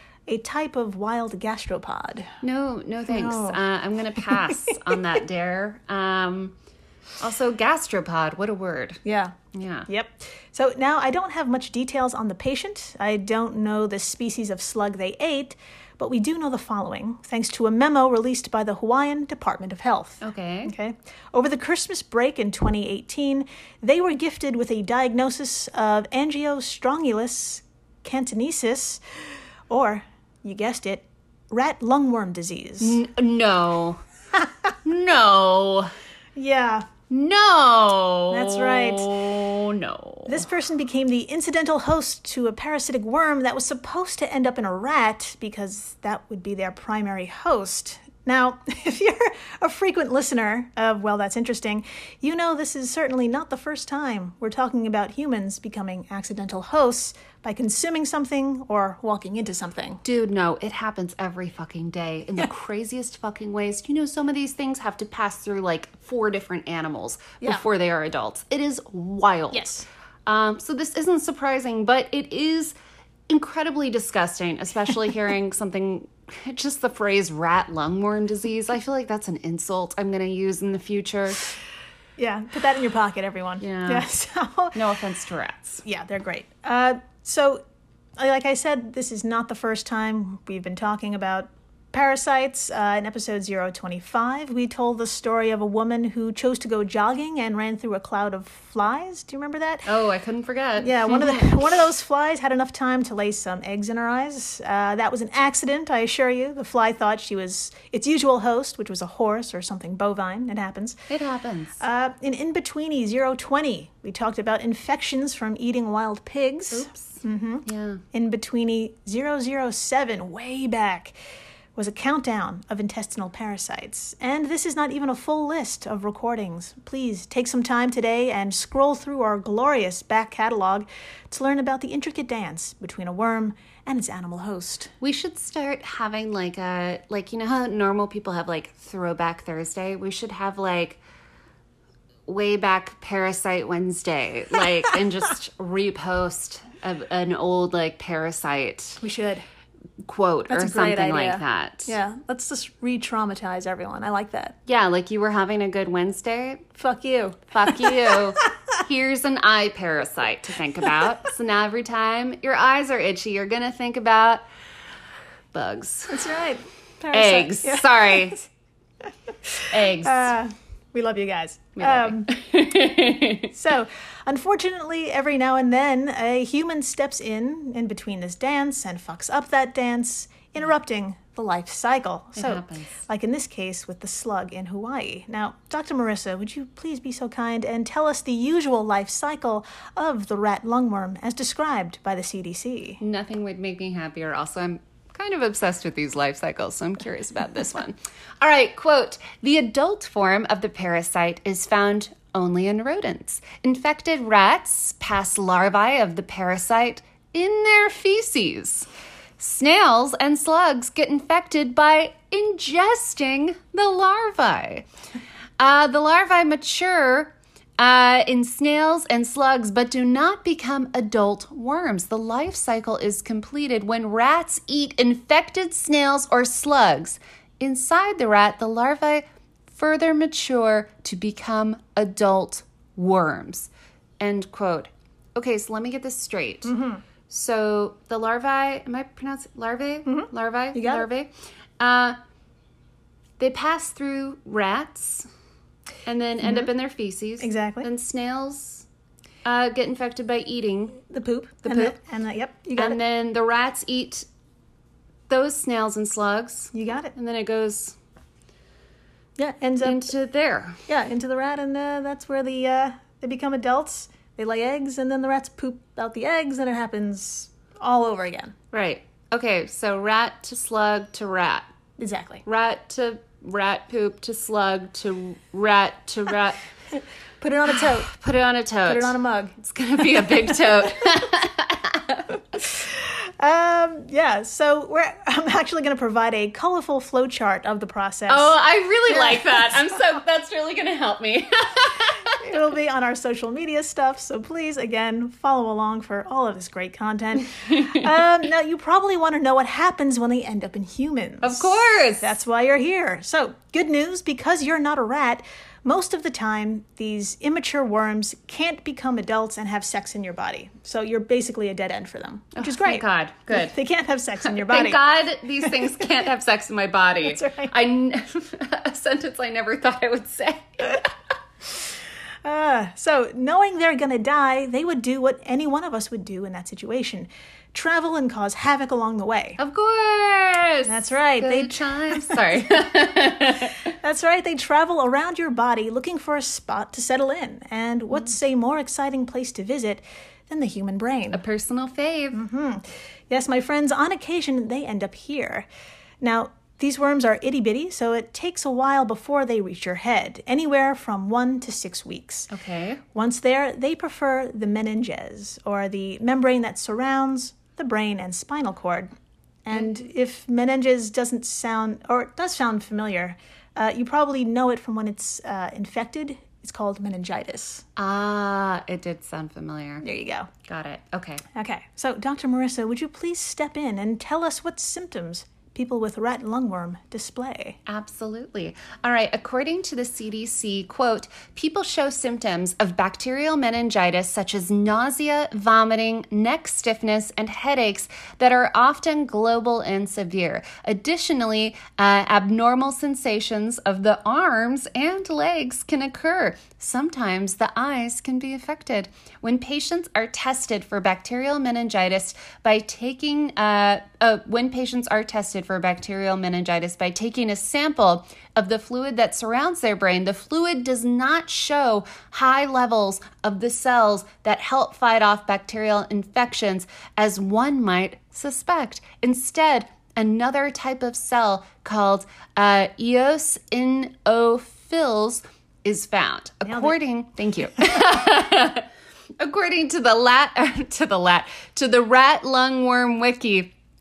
a type of wild gastropod. no no thanks No. Uh, i'm gonna pass on that dare um, also gastropod what a word Yeah. yeah Yep. So now I don't have much details on the patient. I don't know the species of slug they ate, but we do know the following thanks to a memo released by the Hawaiian Department of Health. okay Okay. Over the Christmas break in 2018, they were gifted with a diagnosis of angiostrongylus cantonensis, or, you guessed it, rat lungworm disease. N- no no Yeah. no That's right. no This person became the incidental host to a parasitic worm that was supposed to end up in a rat because that would be their primary host. Now, if you're a frequent listener of Well, That's Interesting, you know this is certainly not the first time we're talking about humans becoming accidental hosts by consuming something or walking into something. Dude, no, it happens every fucking day in the craziest fucking ways. You know, some of these things have to pass through like four different animals before they are adults. It is wild. Yes. Um, so this isn't surprising, but it is incredibly disgusting, especially hearing something just the phrase rat lungworm disease. I feel like that's an insult I'm going to use in the future. Yeah, put that in your pocket, everyone. Yeah. yeah so, No offense to rats. yeah, they're great. Uh, so, like I said, this is not the first time we've been talking about parasites. Uh, in episode 025, we told the story of a woman who chose to go jogging and ran through a cloud of flies. Do you remember that? Oh, I couldn't forget. Yeah, one of the one of those flies had enough time to lay some eggs in her eyes. Uh, that was an accident, I assure you. The fly thought she was its usual host, which was a horse or something bovine. It happens. It happens. Uh, in In Betweeny 020, we talked about infections from eating wild pigs. Mm-hmm. yeah. In Betweeny 007, way back, was a countdown of intestinal parasites. And this is not even a full list of recordings. Please take some time today and scroll through our glorious back catalog to learn about the intricate dance between a worm and its animal host. We should start having like a like you know how normal people have like throwback Thursday. We should have like way back parasite Wednesday, like and just repost a, an old like parasite We should. quote That's or a great something idea. like that. Yeah, let's just re traumatize everyone. I like that. Yeah, like you were having a good Wednesday. Fuck you. Fuck you. Here's an eye parasite to think about. So now every time your eyes are itchy, you're going to think about bugs, That's right. Parasite. eggs. Yeah. Sorry. eggs. Uh, we love you guys. love um, so, unfortunately, every now and then a human steps in in between this dance and fucks up that dance, interrupting the life cycle. so, happens. like in this case with the slug in Hawaii. Now, Dr. Marissa, would you please be so kind and tell us the usual life cycle of the rat lungworm as described by the CDC? Nothing would make me happier. Also, I'm kind of obsessed with these life cycles, so I'm curious about this one. All right, quote The adult form of the parasite is found only in rodents. Infected rats pass larvae of the parasite in their feces. Snails and slugs get infected by ingesting the larvae. Uh, the larvae mature uh, in snails and slugs, but do not become adult worms. The life cycle is completed when rats eat infected snails or slugs. Inside the rat, the larvae further mature to become adult worms. End quote. Okay, so let me get this straight. So the larvae, am I pronouncing larvae? Larvae? Mm-hmm. got it. larvae. Uh, they pass through rats and then end up in their feces. Mm-hmm. Exactly. And snails uh, get infected by eating. The poop. The poop. and the, yep, you got and it. then the rats eat those snails and slugs. You got it. And then it goes Yeah, um, ends up into there. Yeah, into the rat, and uh, that's where the uh, they become adults. They lay eggs, and then the rats poop out the eggs, and it happens all over again. Right. Okay, so rat to slug to rat. Exactly. Rat to rat poop to slug to rat to rat. Put it on a tote. Put it on a tote. Put it on a mug. it's gonna be a big tote. Um, yeah. So we're I'm actually going to provide a colorful flowchart of the process. Oh, I really like that. I'm so that's really gonna help me. It'll be on our social media stuff, so please, again, follow along for all of this great content. um, now, you probably want to know what happens when they end up in humans. Of course. That's why you're here. So, good news because you're not a rat, most of the time, these immature worms can't become adults and have sex in your body. So, you're basically a dead end for them, which is great. Oh, Thank God. Good. They can't have sex in your body. Thank God these things can't have sex in my body. That's right. I n- a sentence I never thought I would say. Ah, so, knowing they're going to die, they would do what any one of us would do in that situation travel and cause havoc along the way. Of course. That's right. Good They- chimes. Sorry. That's right, they travel around your body looking for a spot to settle in. And what's Mm. a more exciting place to visit than the human brain? Personal fave. Yes, my friends, on occasion they end up here. Now, these worms are itty bitty, so it takes a while before they reach your head, anywhere from one to six weeks. Okay. Once there, they prefer the meninges, or the membrane that surrounds the brain and spinal cord. And if meninges doesn't sound, or it does sound familiar, uh, you probably know it from when it's uh, infected. It's called meningitis. Ah, it did sound familiar. There you go. Got it. Okay. Okay, so Dr. Marissa, would you please step in and tell us what symptoms people with rat lungworm display? Absolutely. All right. According to the CDC, quote, people show symptoms of bacterial meningitis such as nausea, vomiting, neck stiffness, and headaches that are often global and severe. Additionally, uh, abnormal sensations of the arms and legs can occur. Sometimes the eyes can be affected. When patients are tested for bacterial meningitis by taking, uh, uh, when patients are tested for bacterial meningitis by taking a sample of the fluid that surrounds their brain, the fluid does not show high levels of the cells that help fight off bacterial infections as one might suspect. Instead, another type of cell called uh, eosinophils is found. According, thank you. According to the lat to the lat to the rat lungworm wiki,